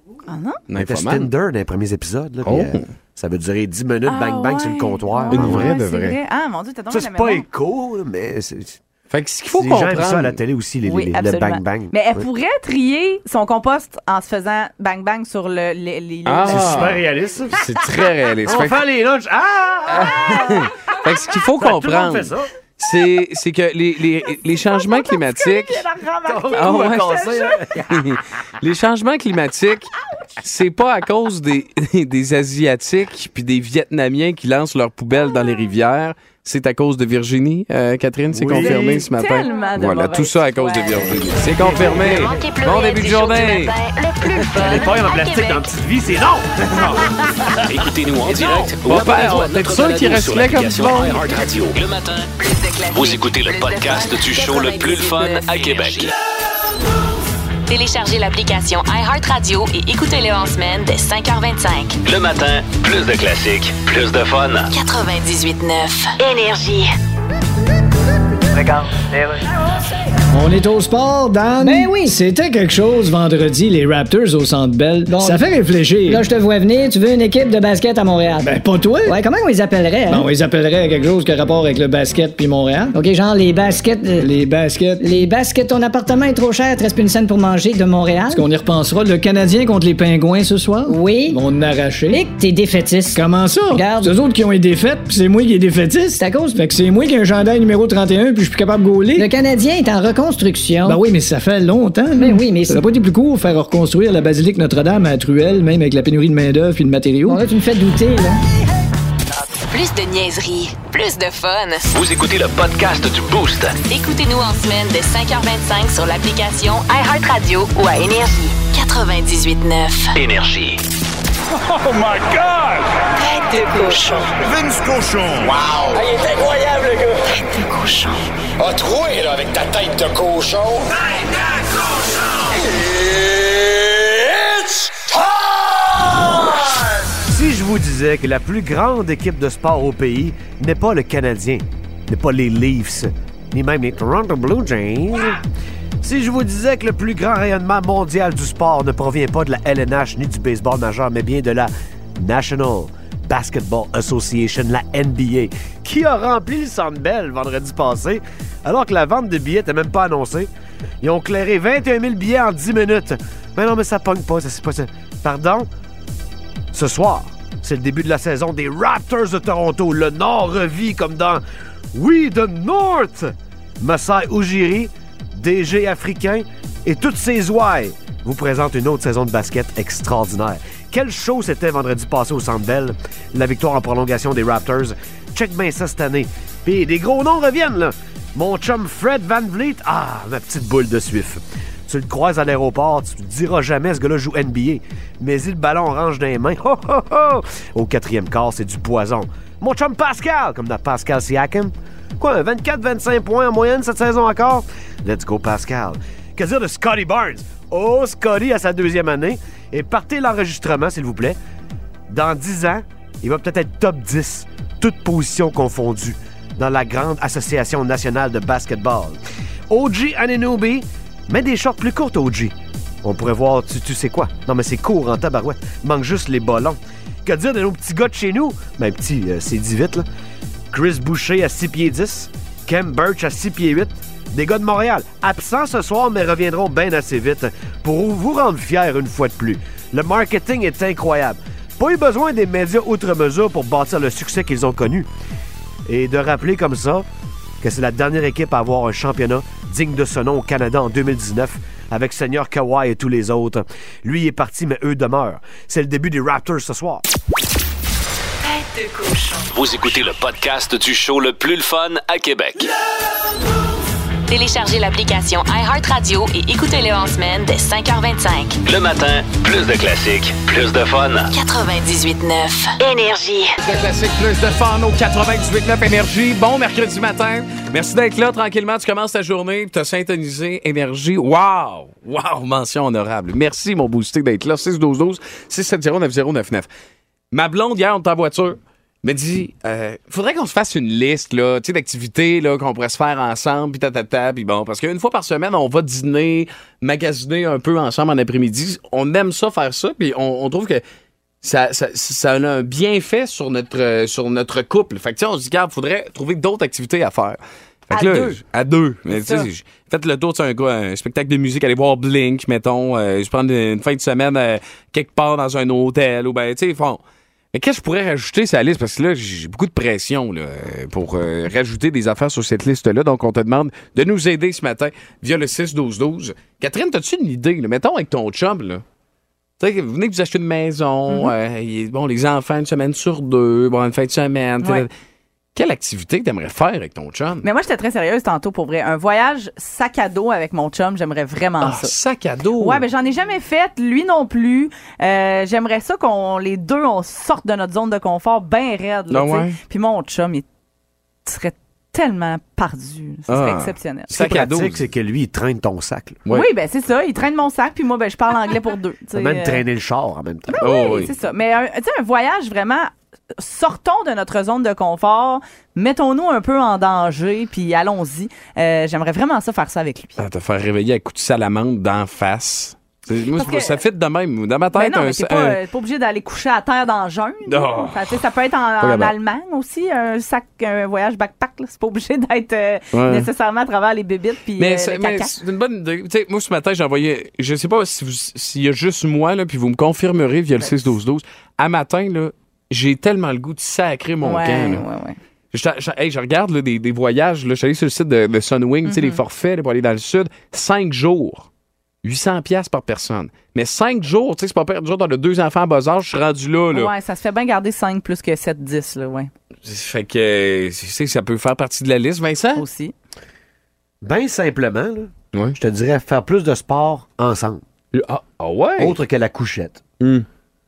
Ah non? Un C'était infomane. Tinder dans les premiers épisodes. là, puis, Oh. euh, ça veut durer 10 minutes, Ah, bang bang, sur le comptoir. Une Ah, vraie. ouais. de c'est vraie. Ah, mon Dieu, t'as donc Ça, la c'est pas mémoire. écho, là, mais c'est- Fait que ce qu'il faut les gens aiment comprendre. ça à la télé aussi, les, Oui, les- le absolument. bang bang. Mais elle Ouais. pourrait trier son compost en se faisant bang-bang sur le, les, les- Ah. le- C'est super réaliste. ça. C'est très réaliste. On Fait, va que- faire les lunchs. Ah! fait que ce qu'il faut Tout le monde comprendre, fait ça. c'est c'est que les, les, les changements climatiques. Je viens de remarquer. Ah Tout ouais. est cassé, hein. les changements climatiques, c'est pas à cause des, des Asiatiques puis des Vietnamiens qui lancent leurs poubelles dans les rivières. C'est à cause de Virginie, euh, Catherine, c'est Oui. confirmé ce matin. Tellement de voilà, tout mauvaise ça à cause de foi. Virginie. C'est confirmé. Manquez plus Bon rien début du de show journée. du matin, le plus fun Les pailles en à plastique Québec. dans petite vie, c'est non! Écoutez-nous en direct ou Mon abonnez-vous père, à t'es notre sûr qu'il balado sur restait comme l'application bon? iHeartRadio. Le matin, Plus de classiques, vous écoutez le plus de podcast fun. du show le plus fun à 98.9. Québec. Téléchargez l'application iHeartRadio et écoutez-le en semaine dès 5h25. Le matin, plus de classiques, plus de fun. 98.9. Énergie. On est au sport, Dan. Ben oui. C'était quelque chose vendredi, les Raptors au Centre Bell. ça fait réfléchir. Là, je te vois venir, tu veux une équipe de basket à Montréal. ben pas toi. Ouais, comment on les appellerait? Ben, hein? on les appellerait à quelque chose qui a rapport avec le basket puis Montréal. OK, genre les baskets. euh, les... Les baskets. baskets, ton appartement est trop cher, te reste plus une scène pour manger de Montréal. Est-ce qu'on y repensera? Le Canadien contre les Pingouins ce soir? Oui. Ils vont nous arracher. Et que t'es défaitiste. Comment ça? Regarde. C'est eux autres qui ont été défaites, puis c'est moi qui ai défaitiste. C'est à cause. Fait que c'est moi qui ai un gendarme numéro 31, puis je suis plus capable de gauler. Le Canadien est en reconstruction. Ben oui, mais ça fait longtemps. Mais là. oui, mais Ça c'est- n'a pas été plus court faire reconstruire la basilique Notre-Dame à Truelle, même avec la pénurie de main-d'œuvre puis de matériaux. Bon, là, tu me fais douter, là. Plus de niaiserie. Plus de fun. Vous écoutez le podcast du Boost. Écoutez-nous en semaine dès 5h25 sur l'application iHeartRadio ou à Énergie. 98.9. Énergie. Vince Cochon. Wow! il est incroyable, le gars! Tête de cochon. Ah, troué, là, avec ta tête de cochon. Tête de cochon! It's time! Si je vous disais que la plus grande équipe de sport au pays n'est pas le Canadien, n'est pas les Leafs, ni même les Toronto Blue Jays, si je vous disais que le plus grand rayonnement mondial du sport ne provient pas de la LNH ni du baseball majeur, mais bien de la National Basketball Association, la NBA, qui a rempli le Centre Bell vendredi passé, alors que la vente de billets n'était même pas annoncée. Ils ont clairé 21 000 billets en 10 minutes. Mais non, mais ça pogne pas, ça c'est pas ça. Pardon? Ce soir, c'est le début de la saison des Raptors de Toronto. Le Nord revit comme dans We the North! Masai Ujiri, DG africain et toutes ses ouailles vous présente une autre saison de basket extraordinaire. Quel show c'était vendredi passé au Centre Bell. La victoire en prolongation des Raptors. Check bien ça cette année. Puis des gros noms reviennent, là. Mon chum Fred Van Vliet. Ah, ma petite boule de suif. Tu le croises à l'aéroport, tu te diras jamais ce gars-là joue NBA. Mais il le ballon orange dans les mains. Ho, ho, ho! Au quatrième quart, c'est du poison. Mon chum Pascal, comme dans Pascal Siakam. Quoi, un 24-25 points en moyenne cette saison encore? Let's go Pascal. Que dire de Scotty Barnes? Oh, Scotty à sa deuxième année. Et partez l'enregistrement, s'il vous plaît. Dans 10 ans, il va peut-être être top 10, toutes positions confondues, dans la grande Association nationale de basketball. OG Ananobi, mais des shorts plus courtes, OG. On pourrait voir, tu, tu sais quoi? Non, mais c'est court en tabarouette. Manque juste les ballons. Que dire de nos petits gars de chez nous? Ben, petit, euh, c'est dit vite, là. Chris Boucher à 6 pieds 10. Kem Birch à 6 pieds 8. Des gars de Montréal, absents ce soir, mais reviendront bien assez vite pour vous rendre fiers une fois de plus. Le marketing est incroyable. Pas eu besoin des médias outre mesure pour bâtir le succès qu'ils ont connu. Et de rappeler comme ça que c'est la dernière équipe à avoir un championnat digne de ce nom au Canada en 2019 avec Seigneur Kawhi et tous les autres. Lui il est parti, mais eux demeurent. C'est le début des Raptors ce soir. Tête de cochon. Vous écoutez le podcast du show le plus le fun à Québec. Téléchargez l'application iHeartRadio et écoutez-le en semaine dès 5h25. Le matin, plus de classiques, plus de fun. 98.9. Énergie. Le classique plus de fun au 98.9 Énergie. Bon mercredi matin. Merci d'être là tranquillement. Tu commences ta journée, tu as syntonisé Énergie. Wow! Wow! Mention honorable. Merci, mon boosté, d'être là. 612 670-9099. Ma blonde, hier, on était en voiture. Me dit, euh, faudrait qu'on se fasse une liste là, tu sais, d'activités là, qu'on pourrait se faire ensemble, puis tatata, puis bon, parce qu'une fois par semaine, on va dîner, magasiner un peu ensemble en après-midi. On aime ça faire ça, puis on, on trouve que ça, ça, ça a un bienfait sur notre, euh, sur notre couple. Fait que, tu sais, on se dit, regarde, faudrait trouver d'autres activités à faire. Fait que À là, deux. j- À deux. Mais tu ça. sais, j- faites le tour, de un, gars, un spectacle de musique, aller voir Blink, mettons, euh, je prends une, une fin de semaine euh, quelque part dans un hôtel, ou ben, tu sais, font. Mais qu'est-ce que je pourrais rajouter sur la liste? Parce que là, j'ai beaucoup de pression là, euh, pour euh, rajouter des affaires sur cette liste-là. Donc, on te demande de nous aider ce matin via le 6-12-12. Catherine, as-tu une idée? là? Mettons avec ton chum, là. Tu sais, que vous venez que vous achetez une Mm-hmm. maison, euh, il est- bon, les enfants une semaine sur deux, bon, une fin de semaine. t'sais. Ouais. Quelle activité t'aimerais faire avec ton chum? Mais moi, j'étais très sérieuse tantôt pour vrai. Un voyage sac à dos avec mon chum, j'aimerais vraiment Ah, ça. sac à dos! Ouais, mais j'en ai jamais fait, lui non plus. Euh, j'aimerais ça qu'on les deux on sorte de notre zone de confort bien raide. là, Ah tu sais. ouais? Puis mon chum, il serait tellement perdu. Ce serait Ah. exceptionnel. Ce qui Sac est à dos. pratique, c'est que lui, il traîne ton sac. là. Ouais. Oui, ben c'est ça. Il traîne mon sac, puis moi, ben je parle anglais pour deux. tu T'as sais, même euh, traîner le char en même temps. Oh, oui, oui. c'est ça. Mais un- tu sais, un voyage vraiment. Sortons de notre zone de confort, mettons-nous un peu en danger, puis allons-y. Euh, J'aimerais vraiment ça faire ça avec lui. Ah, te faire réveiller à coups de salamande d'en face. C'est- Moi, Parce c'est- que- ça fit de même. Dans ma Ben tête, non, un- mais t'es pas, un- euh, pas obligé d'aller coucher à terre dans le jeune. là. Non. Ça, tu sais, ça peut être en, en capable. Allemagne aussi, un sac, un voyage backpack. là. C'est pas obligé d'être euh, Ouais. nécessairement à travers les bébites puis Mais, euh, c'est- le mais caca. c'est une bonne idée. Tu sais, moi, ce matin, j'ai envoyé. Je sais pas si vous- s'il y a juste moi, là, puis vous me confirmerez via le 6-12-12. À matin, là, j'ai tellement le goût de sacrer mon Ouais, camp. là. ouais, ouais. Je, je- hey, je regarde là, des, des voyages. Là, je suis allé sur le site de, de Sunwing, tu sais, Mm-hmm. les forfaits là, pour aller dans le sud. Cinq jours. 800 pièces par personne. Mais cinq jours, tu sais, c'est pas pire. Genre, dans le deux enfants en bas âge, je suis rendu là. là. Ouais, ça se fait bien garder 5 plus que 7, 10, là, ouais. Fait que, euh, tu sais, ça peut faire partie de la liste, Vincent. Aussi. Ben simplement, là, Ouais. je te dirais faire plus de sport ensemble, Ah, ah ouais? autre que la couchette. Hmm.